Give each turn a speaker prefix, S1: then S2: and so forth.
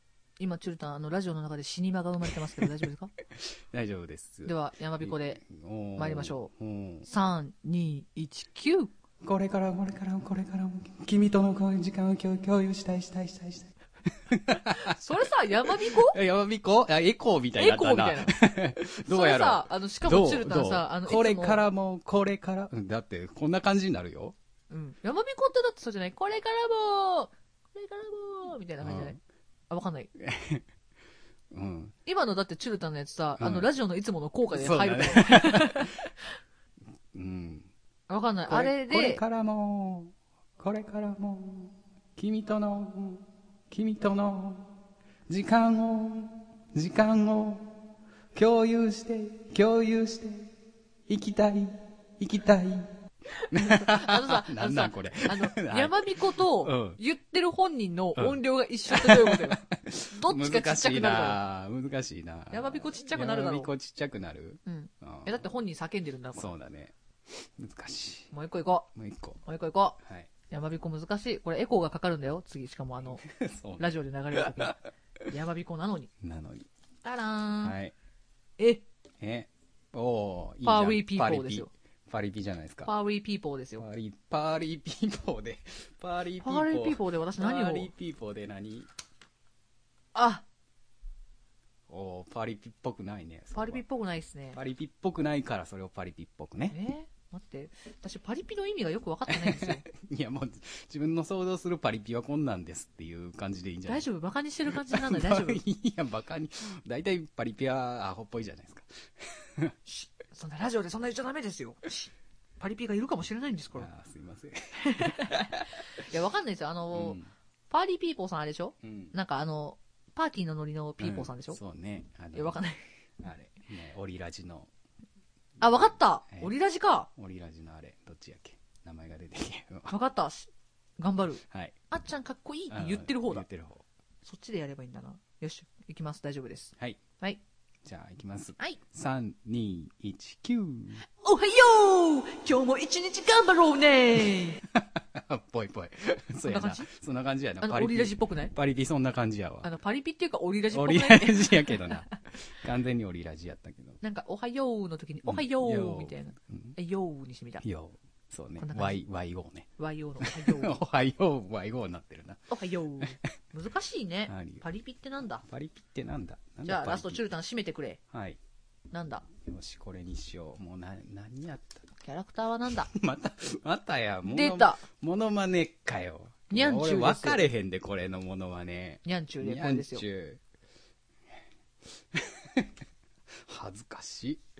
S1: 今、チュルタン、あの、ラジオの中で死に間が生まれてますけど、大丈夫ですか
S2: 大丈夫です。
S1: では、やまびこで、
S2: おー、
S1: 参りましょ
S2: う。ん。
S1: 3、2、1、9!
S2: これからこれからこれからも君とのこういう時間を共共有したいしたいしたいしたい
S1: それさ、やまびこ
S2: え。やまびこあエコーみたいになったな。
S1: エコー
S2: どうや
S1: それさ
S2: ろ、
S1: あの、し
S2: う。
S1: か
S2: ど
S1: も
S2: う
S1: チュルタン
S2: どう
S1: さ、あの、
S2: これ
S1: いつも
S2: からも、これから、うんだって、こんな感じになるよ。
S1: うん。やまびこってだってそうじゃないこれからもこれからもみたいな感じじゃない、
S2: うん
S1: あ、わかんない。
S2: うん。
S1: 今のだってチュルタンのやつさ、
S2: うん
S1: あの、ラジオのいつもの効果で入るから。
S2: そうだねうん。
S1: わかんない。
S2: こ
S1: あれ
S2: これ
S1: で、
S2: からも、これからも、君との、君との、時間を、時間を、共有して、共有して、行きたい、行きたい。
S1: あのさ、
S2: なんなんこれ
S1: あのさ、あの
S2: はい
S1: やまびこ
S2: う
S1: と
S2: ん
S1: 言ってる本人の音量が一緒ってどういうことよ。どっちがちっちゃくなるか
S2: 難しいな難しいな
S1: やまびこちっちゃくなるだろ
S2: やまびこちっちゃくなる
S1: ら。うん。
S2: うん
S1: え、だって本人叫んでるんだから。
S2: そうだね。難し
S1: もう一個行こ
S2: い。もう一個。
S1: う。もう一個行こう。
S2: はい。
S1: やまびこ難しい。これエコーがかかるんだよ。次、しかもあ の、
S2: そう
S1: ラジオで流れる時に。やまびこなのに。
S2: なのに。
S1: たらーん。
S2: はい。
S1: え、
S2: え、おー、いいじゃん
S1: パーウィーピーポーですよ。
S2: パリピパリピじゃないですか。
S1: パーウィーピーポーですよ。
S2: パリ、パリピーポーで、 パリピーポ
S1: パ
S2: ー。
S1: ーウィーピーポーで私何
S2: パ
S1: を
S2: リピーポーで何
S1: あ、
S2: おー、パリピっぽくないね。それ
S1: パ
S2: は
S1: リピっぽくないですね。
S2: パリピっぽくないから、それをパリピっぽく
S1: え
S2: ね。
S1: ー待って。私、パリピの意味がよく分かってないんですよ。
S2: いや、もう、自分の想像するパリピはこんなんですっていう感 じでいいんじゃない
S1: 大丈夫バカにしてる感じなんだ大丈夫
S2: い や、バカに。大体パリピはアホっぽいじゃないですか。
S1: シッそんなラジオでそんな言っちゃダメですよ。シッパリピがいるかもしれないんですから。
S2: あーすいません。
S1: いや、わかんないですよ。あの、
S2: うん
S1: パーリーピーポーさんあれでしょ
S2: うん
S1: なんかあの、パーティーのノリのピーポーさんでしょ、
S2: うそうね。あの
S1: いや、わかんない。
S2: あれ、ね、オリラジの、
S1: あ、わかった
S2: ええ
S1: オリラジか
S2: オリラジのあれ、どっちやっけ名前が出てきて。
S1: わかったし頑張る。
S2: はい。
S1: あっちゃんかっこいいって言ってる方
S2: 言
S1: だ
S2: っ。てる方。
S1: そっちでやればいいんだな。よし、行きます。大丈夫です。
S2: はい。
S1: はい。
S2: じゃあ、いきます。
S1: はい。
S2: 3、2、1、9。
S1: おはよう今日も一日頑張ろうね
S2: ぽいぽい。 そうや
S1: こんな
S2: な
S1: 感。
S2: そんな感じやな。
S1: あの、オリラジっぽくない
S2: パリピそんな感じや
S1: あ
S2: わ。
S1: の、パリピっていうかオリラジっぽ
S2: オ
S1: く
S2: リ
S1: な
S2: ラ
S1: い
S2: ジやけどな。 完全にオリラジやったけど。
S1: なんか、おはようの時に、 お
S2: うん
S1: はよ
S2: よ
S1: う
S2: う
S1: みたいな。
S2: うん
S1: えようにしてみた。
S2: よう。そうね
S1: こんな。感
S2: Y、
S1: じ
S2: YO ね。
S1: 和洋のおはよう。
S2: おはよう、YO になってるな。
S1: おはよう。難しいね
S2: あるよ。
S1: パリピってなんだ
S2: パリピってなんだなんだ
S1: じゃあ、
S2: パリピ
S1: ラスト、チュルタン締めてくれ。
S2: はい。
S1: なんだ
S2: よし、これにしよう。もうな、何やった
S1: キャラクターはなんだ
S2: また、またや、もの
S1: 出た。
S2: モノマネかよ。
S1: にゃんちゅうです
S2: 俺分かれへんで、これのモノマネ。
S1: にゃんちゅうで
S2: に
S1: こ
S2: ゃ
S1: れ
S2: ん
S1: ですよ
S2: ち。ゅ う。恥ずかしい。